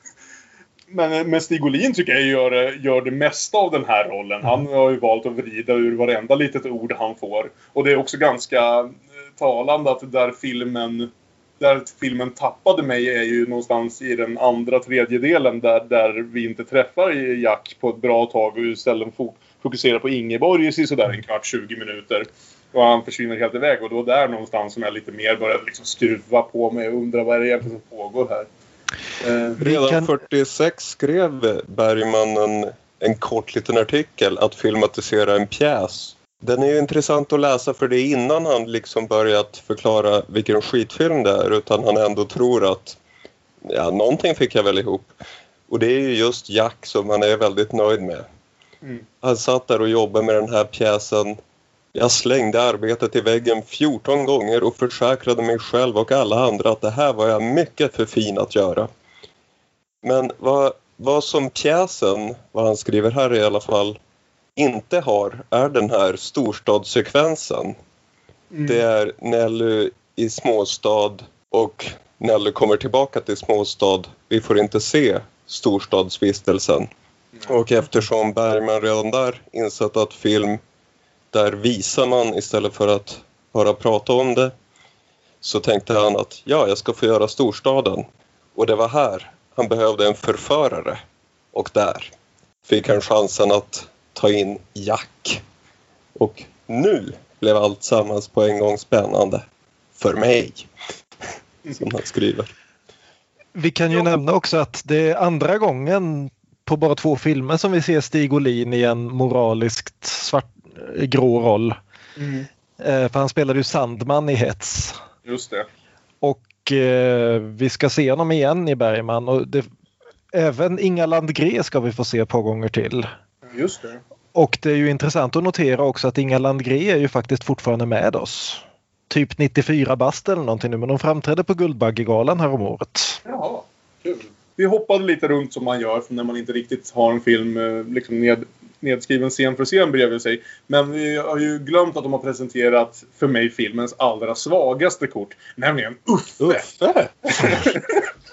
Men, men Stig Olin tycker jag gör, gör det mesta av den här rollen. Han har ju valt att vrida ur varenda litet ord han får. Och det är också ganska eh, talande att där filmen där filmen tappade mig är ju någonstans i den andra tredjedelen där, där vi inte träffar Jack på ett bra tag och istället fo- fokuserar på Ingeborg i sådär en kvart, 20 minuter. Och han försvinner helt iväg och var där någonstans som jag lite mer började liksom skruva på mig och undra vad är det egentligen som pågår här. Eh, Redan kan- 46 skrev Bergman en, en kort liten artikel att filmatisera en pjäs. Den är ju intressant att läsa för det är innan han liksom börjat förklara vilken skitfilm det är utan han ändå tror att ja, någonting fick jag väl ihop. Och det är ju just Jack som han är väldigt nöjd med. Mm. Han satt där och jobbade med den här pjäsen Jag slängde arbetet i väggen 14 gånger och försäkrade mig själv och alla andra att det här var jag mycket för fin att göra. Men vad, vad som pjäsen, vad han skriver här i alla fall, inte har är den här storstadssekvensen. Mm. Det är Nelly i småstad och Nelly kommer tillbaka till småstad. Vi får inte se storstadsvistelsen. Och eftersom Bergman redan där insett att film, där visar man istället för att bara prata om det, så tänkte han att ja, jag ska få göra storstaden. Och det var här han behövde en förförare. Och där fick han chansen att ta in Jack. Och nu blev allt sammans på en gång spännande. För mig. Som han skriver. Vi kan ju nämna också att det är andra gången på bara två filmer som vi ser Stig Olin i en moraliskt svart, grå roll. Mm. Eh, För han spelade ju Sandman i Hets. Just det. Och eh, vi ska se honom igen i Bergman. Och det, även Inga Landgren ska vi få se ett par gånger till. Just det. Och det är ju intressant att notera också att Inga Landgren är ju faktiskt fortfarande med oss. Typ 94 bast eller någonting nu men de framträdde på Guldbaggegalan här om året. Jaha, kul. Vi hoppade lite runt som man gör när man inte riktigt har en film eh, liksom ned, nedskriven scen för scen bredvid sig. Men vi har ju glömt att de har presenterat för mig filmens allra svagaste kort. Nämligen Uffe! Uffe!